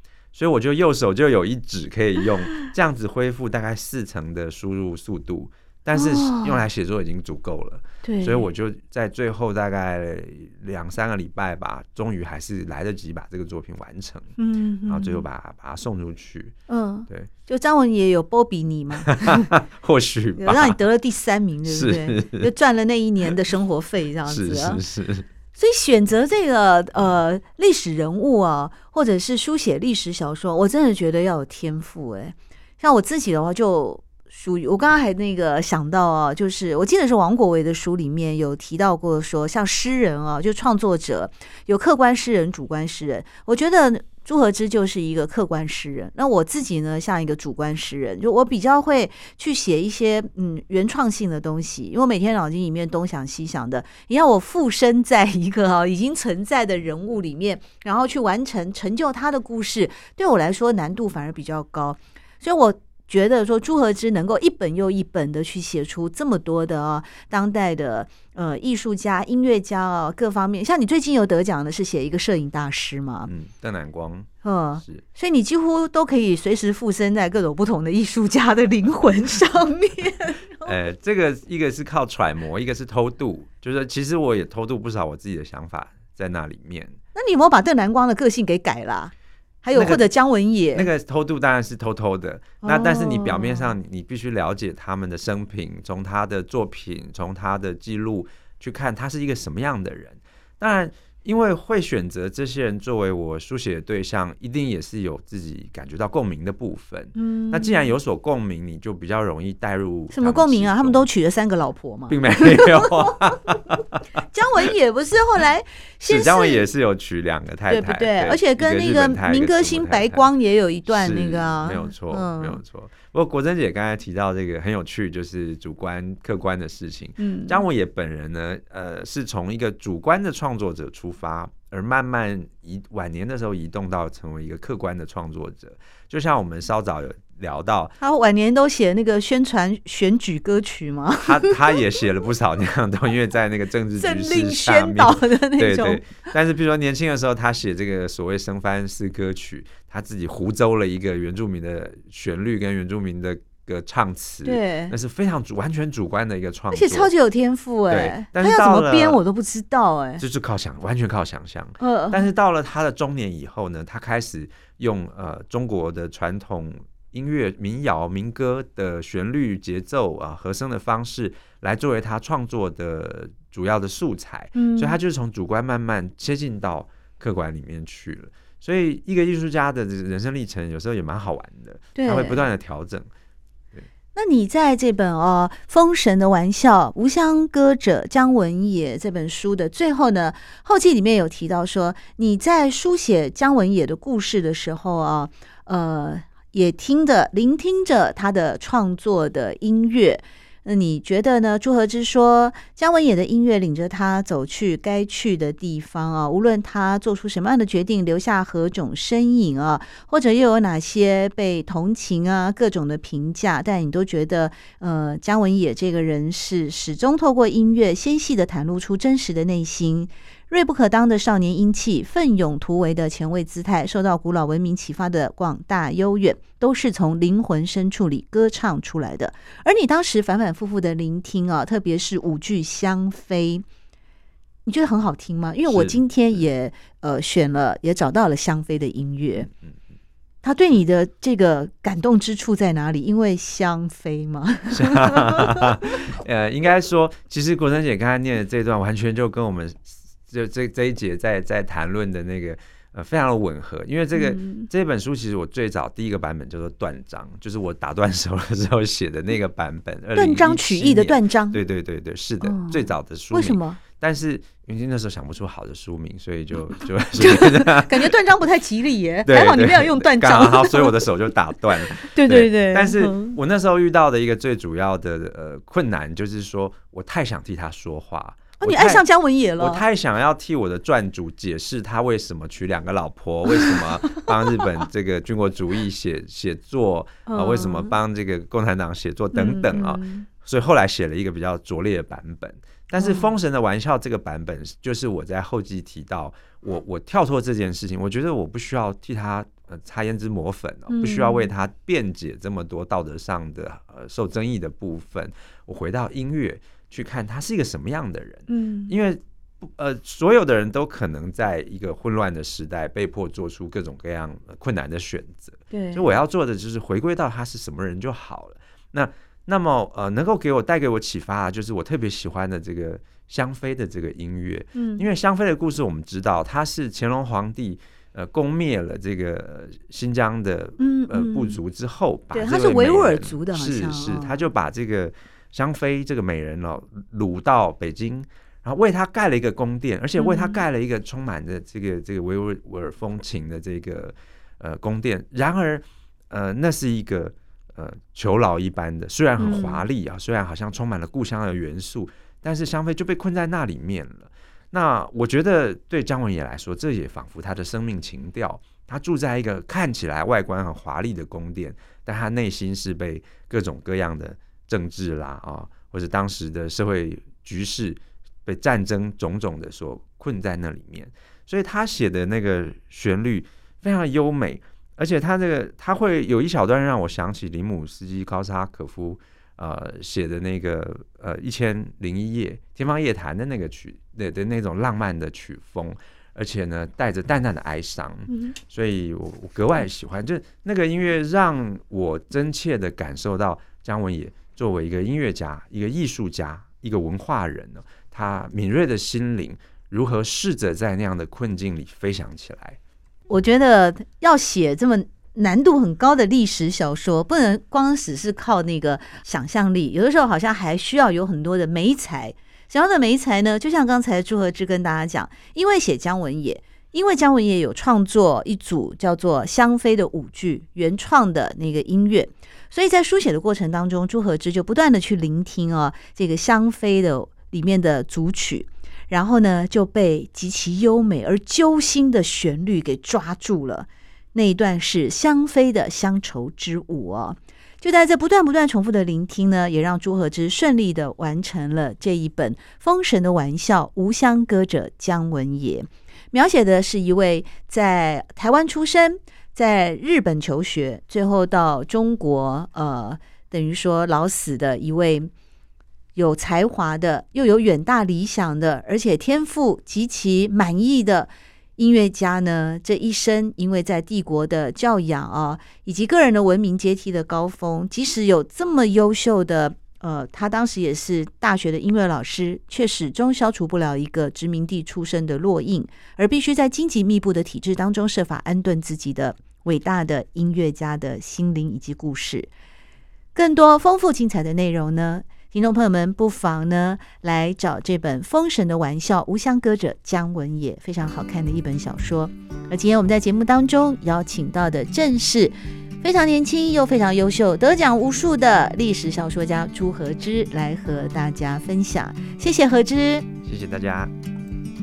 所以我就右手就有一指可以用，这样子恢复大概四成的输入速度。但是用来写作已经足够了，对，所以我就在最后大概两三个礼拜吧，终于还是来得及把这个作品完成，嗯，然后最后把把它送出去，嗯，对，就张文也有波比你吗，或许有让你得了第三名，对不对？就赚了那一年的生活费，这样子，是是是。所以选择这个呃历史人物啊，或者是书写历史小说，我真的觉得要有天赋哎，像我自己的话就。属于我刚刚还那个想到啊，就是我记得是王国维的书里面有提到过，说像诗人啊，就创作者有客观诗人、主观诗人。我觉得朱和之就是一个客观诗人，那我自己呢，像一个主观诗人，就我比较会去写一些嗯原创性的东西，因为每天脑筋里面东想西想的，你要我附身在一个啊已经存在的人物里面，然后去完成成就他的故事，对我来说难度反而比较高，所以我。觉得说朱和之能够一本又一本的去写出这么多的啊，当代的呃艺术家、音乐家啊各方面，像你最近有得奖的是写一个摄影大师嘛？嗯，邓南光，嗯，是，所以你几乎都可以随时附身在各种不同的艺术家的灵魂上面。哎、欸，这个一个是靠揣摩，一个是偷渡，就是其实我也偷渡不少我自己的想法在那里面。那你有没有把邓南光的个性给改了、啊？还有或者姜文也、那个，那个偷渡当然是偷偷的。哦、那但是你表面上你必须了解他们的生平，从他的作品，从他的记录去看他是一个什么样的人。当然。因为会选择这些人作为我书写的对象，一定也是有自己感觉到共鸣的部分。嗯，那既然有所共鸣，你就比较容易带入。什么共鸣啊？他们都娶了三个老婆吗？并没有。姜文也不是后来 是，姜文也是有娶两个太太，对不对？而且跟那个民歌星白光也有一段那个，没有错，没有错。不过国珍姐刚才提到这个很有趣，就是主观客观的事情。嗯，张我也本人呢，呃，是从一个主观的创作者出发，而慢慢移晚年的时候移动到成为一个客观的创作者。就像我们稍早有聊到，他晚年都写那个宣传选举歌曲吗？他他也写了不少那样的东西，因为在那个政治局势下面，的那种对对。但是比如说年轻的时候，他写这个所谓生番式歌曲。他自己胡诌了一个原住民的旋律跟原住民的歌唱词，对，那是非常主完全主观的一个创作，而且超级有天赋哎。但是他要怎么编我都不知道哎，就是靠想，完全靠想象。呃，但是到了他的中年以后呢，他开始用呃中国的传统音乐民谣民歌的旋律节奏啊和声的方式来作为他创作的主要的素材，嗯，所以他就是从主观慢慢接近到客观里面去了。所以，一个艺术家的人生历程有时候也蛮好玩的，对他会不断的调整。那你在这本哦《封神的玩笑：无相歌者姜文也》这本书的最后呢，后记里面有提到说，你在书写姜文也的故事的时候啊，呃，也听着、聆听着他的创作的音乐。那你觉得呢？朱和之说，姜文也的音乐领着他走去该去的地方啊，无论他做出什么样的决定，留下何种身影啊，或者又有哪些被同情啊，各种的评价，但你都觉得，呃，姜文也这个人是始终透过音乐纤细的袒露出真实的内心。锐不可当的少年英气，奋勇突围的前卫姿态，受到古老文明启发的广大悠远，都是从灵魂深处里歌唱出来的。而你当时反反复复的聆听啊，特别是五句《香妃》，你觉得很好听吗？因为我今天也呃选了，也找到了《香妃》的音乐。他对你的这个感动之处在哪里？因为香妃吗？呃，应该说，其实国珍姐刚才念的这段，完全就跟我们。就这这一节在在谈论的那个呃非常的吻合，因为这个、嗯、这本书其实我最早第一个版本叫做断章，就是我打断手的时候写的那个版本。断章取义的断章。对对对对，是的，哦、最早的书名。为什么？但是云清那时候想不出好的书名，所以就 就感觉断章不太吉利耶。还好你没有用断章，好，所以我的手就打断了。对对对。但是我那时候遇到的一个最主要的呃困难，就是说我太想替他说话。哦、你爱上姜文也了？我太想要替我的传主解释他为什么娶两个老婆，为什么帮日本这个军国主义写写作啊，为什么帮这个共产党写作等等啊，所以后来写了一个比较拙劣的版本。但是《封神的玩笑》这个版本，就是我在后记提到，我我跳脱这件事情，我觉得我不需要替他呃擦胭脂抹粉，不需要为他辩解这么多道德上的呃受争议的部分，我回到音乐。去看他是一个什么样的人，嗯，因为呃，所有的人都可能在一个混乱的时代被迫做出各种各样困难的选择，对，所以我要做的就是回归到他是什么人就好了。那那么呃，能够给我带给我启发，就是我特别喜欢的这个香妃的这个音乐，嗯，因为香妃的故事我们知道，他是乾隆皇帝呃攻灭了这个新疆的呃部族之后，对，他是维吾尔族的，是是，他就把这个。香妃这个美人哦，掳到北京，然后为她盖了一个宫殿，而且为她盖了一个充满着这个这个维吾尔风情的这个呃宫殿。然而，呃，那是一个呃囚牢一般的，虽然很华丽啊，虽然好像充满了故乡的元素，但是香妃就被困在那里面了。那我觉得对张文也来说，这也仿佛他的生命情调。他住在一个看起来外观很华丽的宫殿，但他内心是被各种各样的。政治啦啊，或者当时的社会局势被战争种种的所困在那里面，所以他写的那个旋律非常优美，而且他这个他会有一小段让我想起林姆斯基高斯哈可夫呃写的那个呃一千零一夜天方夜谭的那个曲的的那种浪漫的曲风，而且呢带着淡淡的哀伤，所以我我格外喜欢，就那个音乐让我真切的感受到姜文也。作为一个音乐家、一个艺术家、一个文化人呢，他敏锐的心灵如何试着在那样的困境里飞翔起来。我觉得要写这么难度很高的历史小说，不能光只是靠那个想象力，有的时候好像还需要有很多的媒材。想要的媒材呢，就像刚才朱和之跟大家讲，因为写姜文也，因为姜文也有创作一组叫做《香妃》的舞剧，原创的那个音乐，所以在书写的过程当中，朱和之就不断的去聆听啊这个《香妃》的里面的组曲，然后呢就被极其优美而揪心的旋律给抓住了。那一段是香妃的乡愁之舞哦。就在这不断不断重复的聆听呢，也让朱和之顺利的完成了这一本《封神的玩笑》，无相歌者姜文也，描写的是一位在台湾出生，在日本求学，最后到中国，呃，等于说老死的一位有才华的，又有远大理想的，而且天赋极其满意的。音乐家呢，这一生因为在帝国的教养啊，以及个人的文明阶梯的高峰，即使有这么优秀的，呃，他当时也是大学的音乐老师，却始终消除不了一个殖民地出身的烙印，而必须在荆棘密布的体制当中设法安顿自己的伟大的音乐家的心灵以及故事。更多丰富精彩的内容呢，听众朋友们，不妨呢来找这本《封神的玩笑》，无相歌者姜文也，非常好看的一本小说。而今天我们在节目当中邀请到的正是非常年轻又非常优秀、得奖无数的历史小说家朱和之，来和大家分享。谢谢和之，谢谢大家。